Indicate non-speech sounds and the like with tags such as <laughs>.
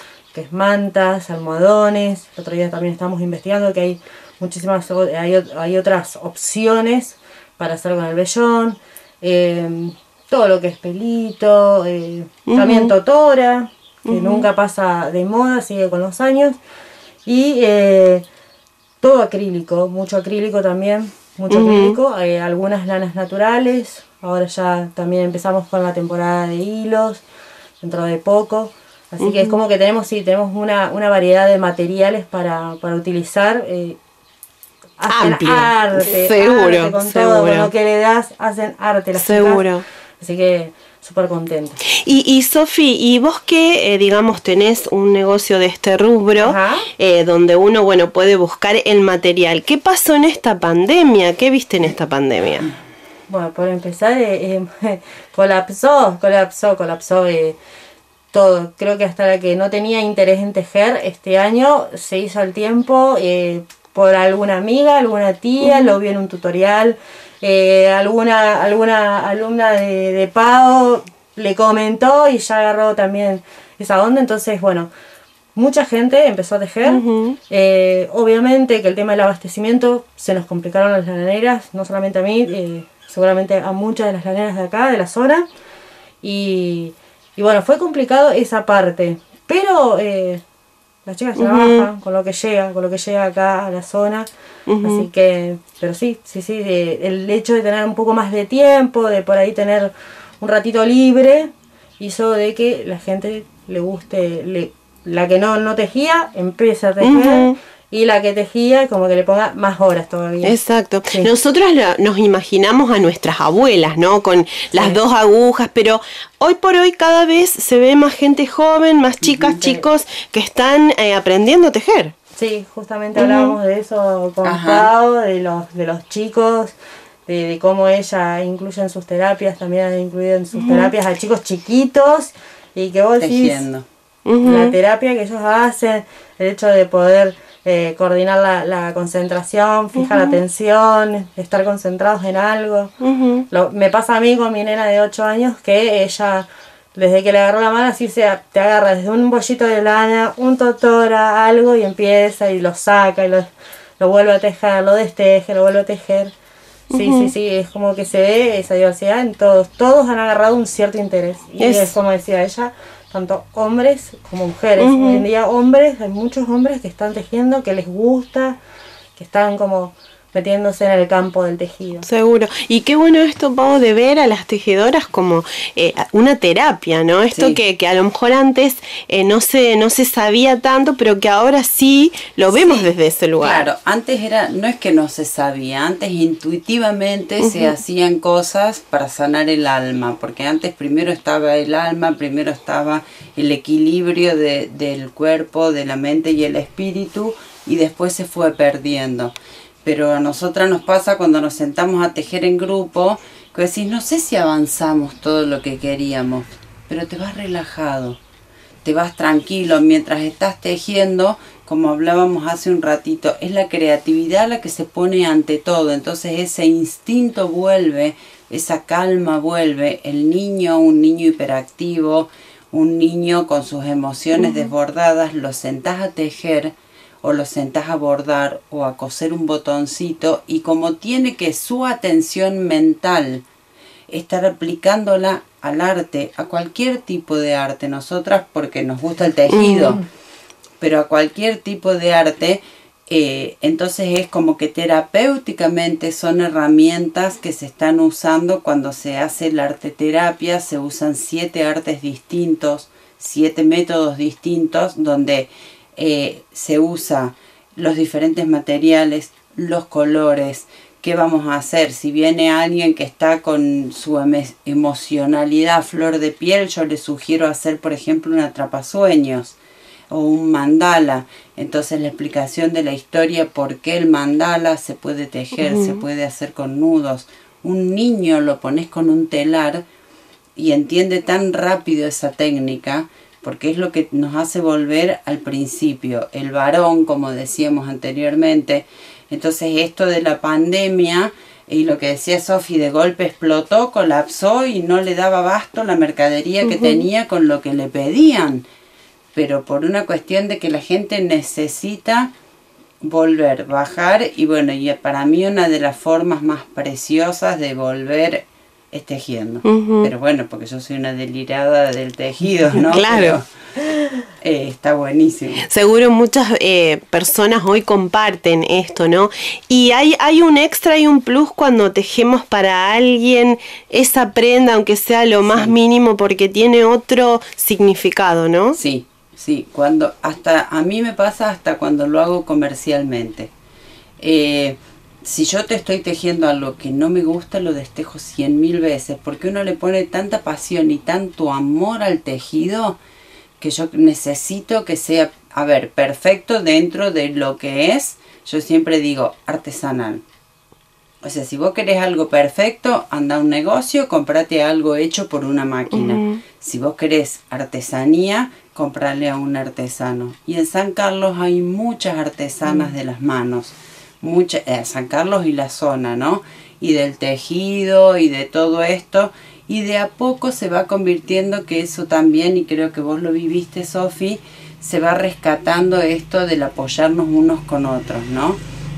que es mantas, almohadones. El otro día también estamos investigando que hay muchísimas, hay, otras opciones para hacer con el vellón. Eh, todo lo que es pelito, eh, también totora, que nunca pasa de moda, sigue con los años. Y eh, todo acrílico, mucho acrílico también, mucho acrílico, eh, algunas lanas naturales, ahora ya también empezamos con la temporada de hilos, dentro de poco, Así que es como que tenemos, sí, tenemos una, una variedad de materiales para, para utilizar. Eh, hacen arte, Seguro, arte con todo, con lo que le das, hacen arte las Seguro. chicas. Así que súper contenta. Y, y Sofi, ¿y vos que, eh, digamos, tenés un negocio de este rubro, eh, donde uno, bueno, puede buscar el material? ¿Qué pasó en esta pandemia? ¿Qué viste en esta pandemia? Bueno, por empezar, eh, eh, <laughs> colapsó, colapsó, colapsó eh, todo. Creo que hasta la que no tenía interés en tejer este año se hizo al tiempo eh, por alguna amiga, alguna tía, lo vi en un tutorial, eh, alguna, alguna alumna de, de PAO le comentó y ya agarró también esa onda. Entonces, bueno, mucha gente empezó a tejer. Eh, obviamente que el tema del abastecimiento se nos complicaron las laneras, no solamente a mí, eh, seguramente a muchas de las laneras de acá, de la zona. Y, y bueno, fue complicado esa parte. Pero eh, las chicas trabajan con lo que llega, con lo que llega acá a la zona. Así que, pero sí, sí, sí, de- el hecho de tener un poco más de tiempo, de por ahí tener un ratito libre, hizo de que la gente le guste, le, la que no, no tejía, empiece a tejer. Y la que tejía, como que le ponga más horas todavía. Exacto. Sí. Nosotros la- nos imaginamos a nuestras abuelas, ¿no? Con las dos agujas, pero hoy por hoy cada vez se ve más gente joven, más chicas, chicos que están eh, aprendiendo a tejer. Sí, justamente hablábamos de eso con. Pau, de los, de los chicos, de, de cómo ella incluye en sus terapias, también ha incluido en sus terapias a chicos chiquitos y que vos decís, la terapia que ellos hacen, el hecho de poder eh, coordinar la, la concentración, fijar la atención, estar concentrados en algo. Lo- me pasa a mí con mi nena de 8 años que ella, desde que le agarró la mano, así se te agarra desde un bollito de lana, un totora, algo y empieza y lo saca y lo, lo vuelve a tejer, lo desteje, lo vuelve a tejer. Sí, sí, sí, es como que se ve esa diversidad en todos. Todos han agarrado un cierto interés. Y Es- es, como decía ella, tanto hombres como mujeres. Hoy en día hombres, hay muchos hombres que están tejiendo, que les gusta, que están como metiéndose en el campo del tejido. Seguro. Y qué bueno esto, Pau, de ver a las tejedoras como eh, una terapia, ¿no? Esto Sí. que, que a lo mejor antes eh, no, se, no se sabía tanto, pero que ahora sí lo vemos desde ese lugar. Claro, antes era, no es que no se sabía, antes intuitivamente se hacían cosas para sanar el alma, porque antes primero estaba el alma, primero estaba el equilibrio de- del cuerpo, de la mente y el espíritu, y después se fue perdiendo. Pero a nosotras nos pasa cuando nos sentamos a tejer en grupo, que decís, no sé si avanzamos todo lo que queríamos, pero te vas relajado te vas tranquilo mientras estás tejiendo, como hablábamos hace un ratito, es la creatividad la que se pone ante todo, entonces ese instinto vuelve, esa calma vuelve, el niño, un niño hiperactivo, un niño con sus emociones desbordadas, lo sentás a tejer o lo sentás a bordar o a coser un botoncito y como tiene que su atención mental estar aplicándola al arte, a cualquier tipo de arte, nosotras porque nos gusta el tejido, pero a cualquier tipo de arte, eh, entonces es como que terapéuticamente son herramientas que se están usando cuando se hace la arte terapia, se usan siete artes distintos, siete métodos distintos donde eh, se usa los diferentes materiales, los colores, qué vamos a hacer. Si viene alguien que está con su emocionalidad flor de piel, yo le sugiero hacer, por ejemplo, un atrapasueños o un mandala. Entonces la explicación de la historia, por qué el mandala se puede tejer, se puede hacer con nudos. Un niño lo pones con un telar y entiende tan rápido esa técnica porque es lo que nos hace volver al principio. El varón, como decíamos anteriormente, entonces esto de la pandemia y lo que decía Sofi, de golpe explotó, colapsó y no le daba abasto la mercadería que tenía con lo que le pedían. Pero por una cuestión de que la gente necesita volver, bajar y bueno, y para mí una de las formas más preciosas de volver es tejiendo. Pero bueno, porque yo soy una delirada del tejido, ¿no? <laughs> Claro. Pero, eh, está buenísimo. Seguro muchas eh, personas hoy comparten esto, ¿no? Y hay, hay un extra y un plus cuando tejemos para alguien esa prenda, aunque sea lo más mínimo, porque tiene otro significado, ¿no? Sí, Sí, cuando hasta a mí me pasa hasta cuando lo hago comercialmente. Eh, si yo te estoy tejiendo algo que no me gusta, lo destejo cien mil veces, porque uno le pone tanta pasión y tanto amor al tejido que yo necesito que sea, a ver, perfecto dentro de lo que es, yo siempre digo, artesanal. O sea, si vos querés algo perfecto, anda a un negocio, comprate algo hecho por una máquina. Si vos querés artesanía, comprarle a un artesano. Y en San Carlos hay muchas artesanas de las manos. Mucha, eh, San Carlos y la zona, ¿no? Y del tejido y de todo esto. Y de a poco se va convirtiendo que eso también, y creo que vos lo viviste, Sofi, se va rescatando esto del apoyarnos unos con otros, ¿no?